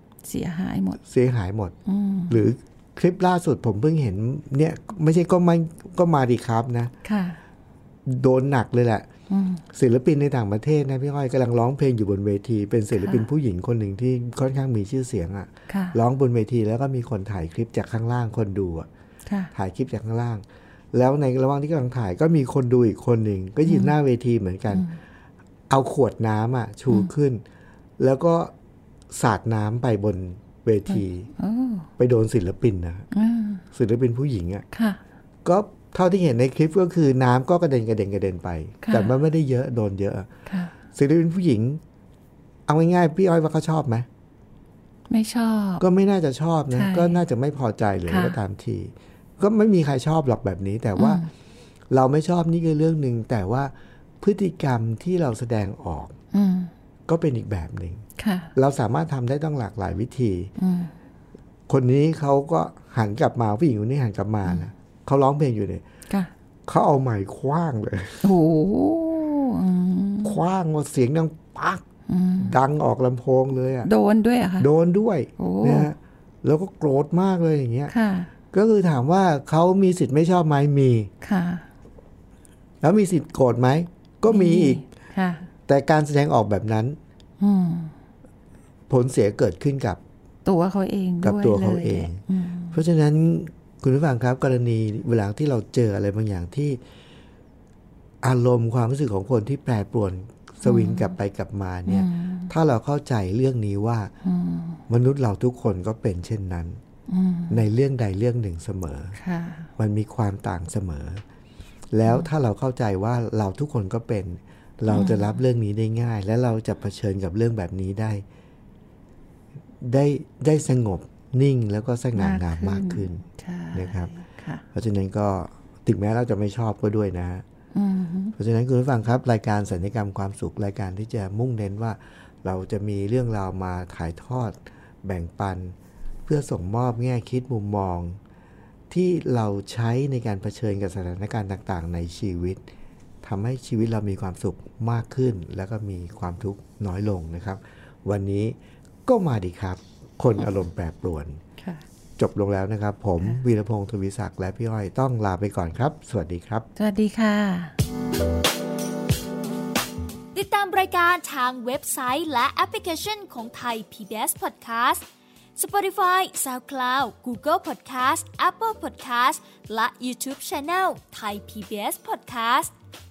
เสียหายหมด เสียหายหมด อืม หรือคลิปล่าสุดผมเพิ่งเห็น เนี่ย ไม่ใช่ก็ไม่ก็มาดีครับนะ ค่ะ โดนหนักเลยแหละ อืม ศิลปินในต่างประเทศนะพี่อ้อยกำลังร้องเพลงอยู่บนเวที เป็นศิลปินผู้หญิงคนหนึ่งที่ค่อนข้างมีชื่อเสียงอะ ค่ะ ร้องบนเวทีแล้วก็มีคนถ่ายคลิปจากข้างล่างคนดูอะ ค่ะ ถ่ายคลิปจากข้างล่าง แล้วในระหว่างที่กำลังถ่ายก็มีคนดูอีกคนหนึ่งก็ยืนหน้าเวทีเหมือนกัน เอาขวดน้ำอะชูขึ้น แล้วก็สาดน้ำไปบนเวที โอ้ ไปโดนศิลปินนะ อืม ศิลปินผู้หญิงอะ ค่ะ ก็เท่าที่เห็นในคลิปก็คือน้ำก็กระเด็นกระเด็นกระเด็นไป ค่ะ แต่มันไม่ได้เยอะโดนเยอะ ค่ะ ศิลปินผู้หญิง เอาง่ายๆพี่อ้อยว่าเขาชอบไหม ไม่ชอบ ก็ไม่น่าจะชอบนะ ใช่ ก็น่าจะไม่พอใจหรือ ค่ะ ก็ตามที ก็ไม่มีใครชอบหรอกแบบนี้ แต่ว่าเราไม่ชอบนี่คือเรื่องหนึ่งแต่ว่าพฤติกรรมที่เราแสดงออก อืม ก็เป็นอีกแบบหนึ่ง ค่ะ เราสามารถทำได้ต้องหลากหลายวิธี อืม คนนี้เขาก็หันกลับมาผู้หญิงคนนี้หันกลับมานะเขาร้องเพลงอยู่เนี่ย ค่ะ เขาเอาไม้คว้างเลย โอ้โหอืม คว้างมาเสียงดังปักดังออกลำโพงเลยอะ่ะ โดนด้วยเหรอะค่ะ โดนด้วย โอ้ นะฮะแล้วก็โกรธมากเลยอย่างเงี้ย ค่ะ ก็คือถามว่าเขามีสิทธิ์ไม่ชอบไหมมี ค่ะ แล้วมีสิทธิ์โกรธไหมก็มีอีก ค่ะ แต่การแสดงออกแบบนั้น อืม ผลเสียเกิดขึ้นกับ ตัวเขาเอง กับ ด้วย ตัวเขา ลย เอง อืม เพราะฉะนั้นคุณผู้ฟังครับกรณีเวลาที่เราเจออะไรบางอย่างที่ อารมณ์ความรู้สึกของคนที่แปรปรวนสวิงกลับไปกลับมาเนี่ย ถ้าเราเข้าใจเรื่องนี้ว่า มนุษย์เราทุกคนก็เป็นเช่นนั้น ในเรื่องใดเรื่องหนึ่งเสมอ ค่ะ มันมีความต่างเสมอ แล้วถ้าเราเข้าใจว่าเราทุกคนก็เป็น เราจะรับเรื่องนี้ได้ง่าย และเราจะเผชิญกับเรื่องแบบนี้ได้ ได้ได้สงบนิ่งแล้วก็สง่างามมาม าก กขึ้ ขึ้น น ใช่ นะครับ ค่ะ เพราะฉะนั้นก็ถึงแม้เราจะไม่ชอบก็ด้วยนะ อืม เพราะฉะนั้นคุณผู้ฟังครับ รายการสัญญกรรมความสุขรายการที่จะมุ่งเน้นว่า เราจะมีเรื่องราวมาถ่ายทอด แบ่งปัน เพื่อส่งมอบแง่คิดมุมมอง ที่เราใช้ในการเผชิญกับสถานการณ์ต่างๆ ในชีวิตทำให้ชีวิตเรามีความสุขมากขึ้น แล้วก็มีความทุกข์น้อยลงนะครับ วันนี้ก็มาดีครับ คนอารมณ์แปรปรวน ค่ะ จบลงแล้วนะครับ ผมวีรพงศ์ทวิศักดิ์และพี่อ้อยต้องลาไปก่อนครับ สวัสดีครับ สวัสดีค่ะ ติดตามรายการทางเว็บไซต์และแอปพลิเคชันของไทย PBS Podcast Spotify SoundCloud Google Podcast Apple Podcast และ YouTube Channel Thai PBS Podcast